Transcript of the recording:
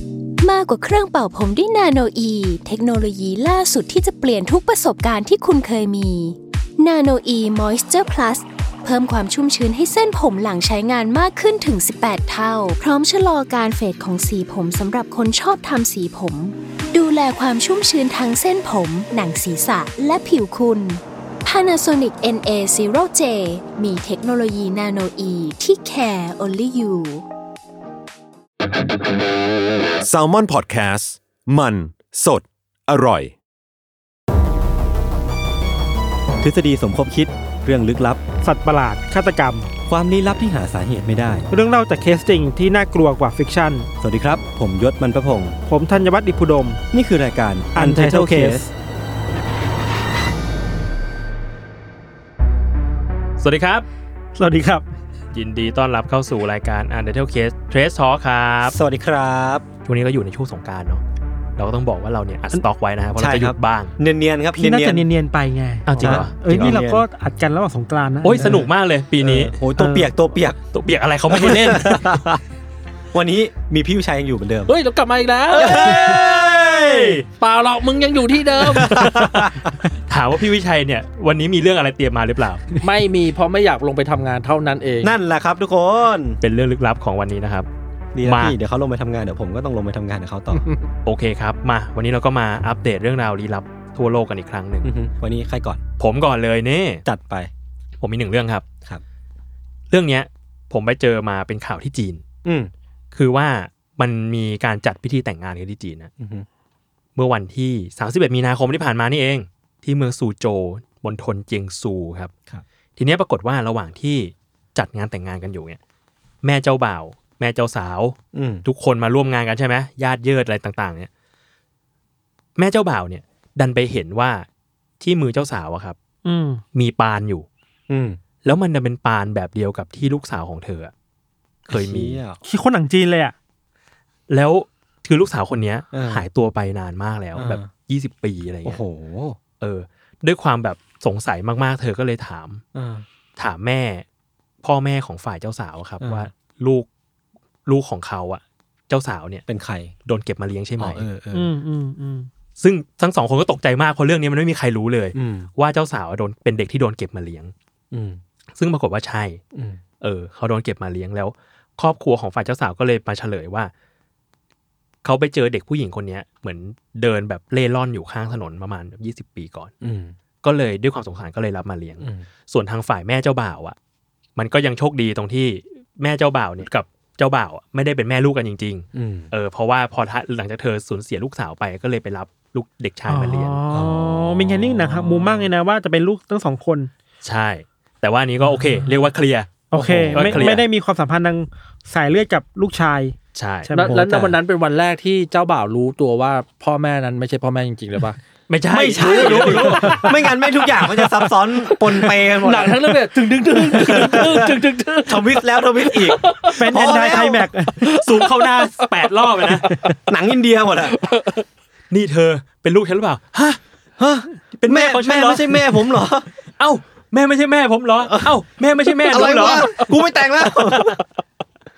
มากกว่าเครื่องเป่าผมด้วยนาโนอีเทคโนโลยีล่าสุดที่จะเปลี่ยนทุกประสบการณ์ที่คุณเคยมีนาโนอีมอยส์เจอร์พลัสเพิ่มความชุ่มชื้นให้เส้นผมหลังใช้งานมากขึ้นถึง 18 เท่า พร้อมชะลอการเฟดของสีผมสำหรับคนชอบทำสีผม ดูแลความชุ่มชื้นทั้งเส้นผม หนังศีรษะและผิวคุณ Panasonic NA0J มีเทคโนโลยีนาโนอีที่ care only you s a l m o n PODCAST มัน สด อร่อย ทฤษฎีสมคบคิดเรื่องลึกลับ สัตว์ประหลาดฆาตกรรม ความลี้ลับที่หาสาเหตุไม่ได้ เรื่องเล่าจากเคสจริงที่น่ากลัวกว่าฟิกชั่น สวัสดีครับ ผมยศมันประพงศ์ผมธัญวัฒน์อิพุดม นี่คือรายการ Untitled Case สวัสดีครับ สวัสดีครับ ยินดีต้อนรับเข้าสู่รายการ Untitled Case Trace Talk ครับ สวัสดีครับ ช่วงนี้ก็อยู่ในช่วงสงกรารเนาะเราก็ต้องบอกว่าเราเนี่ยอัดสต็อกไว้นะฮะเพราะเราใช่จะหคยุรับดบ้างเนียนๆครับพี่น่าจะเนียนเนียนๆไปไงอ้าวจริงเหรอเอ้ยจริงเหรอนี่เราก็อัดกันระหว่างสงกรานต์นะโอ้ยสนุกมากเลยปีนี้ๆโอ้ยตัวเปียกตัวเปียกตัวเปียกอะไรเขาไม่ให้เล่น วันนี้มีพี่วิชัยยังอยู่เหมือนเดิมเฮ้ยเรากลับมาอีกแล้วเปล่าหรอกมึงยังอยู่ที่เดิม ถามว่าพี่วิชัยเนี่ยวันนี้มีเรื่องอะไรเตรียมมาหรือเปล่า ไม่มีเพราะไม่อยากลงไปทำงานเท่านั้นเอง นั่นแหละครับทุกคนเป็นเรื่องลึกลับของวันนี้นะครับดีนะมาพี่เดี๋ยวเขาลงไปทำงานเดี๋ยวผมก็ต้องลงไปทำงานกับเขาต่อโอเคครับมา วันนี้เราก็มาอัปเดตเรื่องราวลี้ลับทั่วโลกกันอีกครั้งหนึ่งอือฮึวันนี้ใครก่อน ผมก่อนเลยเน่จัดไป ผมมีหนึ่งเรื่องครับครับ เรื่องเนี้ย ผมไปเจอมาเป็นข่าวที่จีน อืมคือว่ามันมีการจัดพิธีแต่งงานกันที่จีนนะอือฮึเมื่อวันที่ 31 มีนาคมที่ผ่านมานี่เอง ที่เมืองซูโจวมณฑลเจียงซูครับครับทีเนี้ยปรากฏว่าระหว่างที่จัดงานแต่งงานกันอยู่เนี่ย แม่เจ้าบ่าว แม่เจ้าสาวอืมทุกคนมาร่วมงานกันใช่ไหมญาติเยิดอะไรต่าง ๆ เนี่ย แม่เจ้าบ่าวเนี่ย ดันไปเห็นว่าที่มือเจ้าสาวอะครับ อืมมีปานอยู่ อืมแล้วมันจะเป็นปานแบบเดียวกับที่ลูกสาวของเธออะเคยมีชี่คิดคนหนังจีนเลยอะแล้วคือลูกสาวคนเนี้ยเออหายตัวไปนานมากแล้วเออแบบยี่สิบปีอะไรโอ้เงี้โหย เออ ด้วยความแบบสงสัยมากๆ เธอก็เลยถามอ่าถามแม่ พ่อแม่ของฝ่ายเจ้าสาวครับเออว่าลูกลูกของเขาอะเจ้าสาวเนี่ยเป็นใครโดนเก็บมาเลี้ยงใช่ไหมอ๋อเออเอออืมอืมอืมซึ่งทั้งสองคนก็ตกใจมากเพราะเรื่องนี้มันไม่มีใครรู้เลยอืมว่าเจ้าสาวโดนเป็นเด็กที่โดนเก็บมาเลี้ยง อืมซึ่งปรากฏว่าใช่อืมเออ เขาโดนเก็บมาเลี้ยงแล้ว ครอบครัวของฝ่ายเจ้าสาวก็เลยมาเฉลยว่า เขาไปเจอเด็กผู้หญิงคนเนี้ย เหมือนเดินแบบเล่ร่อนอยู่ข้างถนนประมาณยี่สิบปีก่อน อืมก็เลยด้วยความสงสารก็เลยรับมาเลี้ยงอืมส่วนทางฝ่ายแม่เจ้าบ่าวอะ มันก็ยังโชคดีตรงที่แม่เจ้าบ่าวเนี่ยกับเจ้าบ่าวอะไม่ได้เป็นแม่ลูกกันจริงอืมๆเออเพราะว่าพอท้าหลังจากเธอสูญเสียลูกสาวไปก็เลยไปรับลูกเด็กชายมาเลี้ยงอ๋อมีแค่นี้นะครับมุมมากเลยนะว่าจะเป็นลูกทั้งสองคน ใช่ แต่ว่าอันนี้ก็โอเค เรียกว่าเคลียร์โอเคก็ไม่เคลียร์ไม่ได้มีความสัมพันธ์ทางสายเลือดกับลูกชาย ใช่ใช่ไหมแล้วแล้วแต่วันนั้นเป็นวันแรกที่เจ้าบ่าวรู้ตัวว่าพ่อแม่นั้นไม่ใช่พ่อแม่จริงๆเลยปะไม่ใช่ไม่ใช่รู้รู้ไม่งั้นไม่ทุกอย่างมันจะซับซ้อนปนเปกันหมดหนังทั้งเรื่องแบบถึงถึงถึงถึงถึงถึงทวิสต์แล้วทวิสต์อีก เป็นพแออนไดแล้วไคลแม็กซูมเข้าหน้าแปดรอบเลยนะหนังอินเดียหมดอะนี่เธอเป็นลูกฉันหรือเปล่าฮะฮะเป็นแม่เขาใช่แม่เหรอไม่ใช่แม่ผมเหรอ เอ้าแม่ไม่ใช่แม่ผมเหรอ เอ้าแม่ไม่ใช่แม่หอะนูไรเหรอวะกูไม่แต่งแล้ว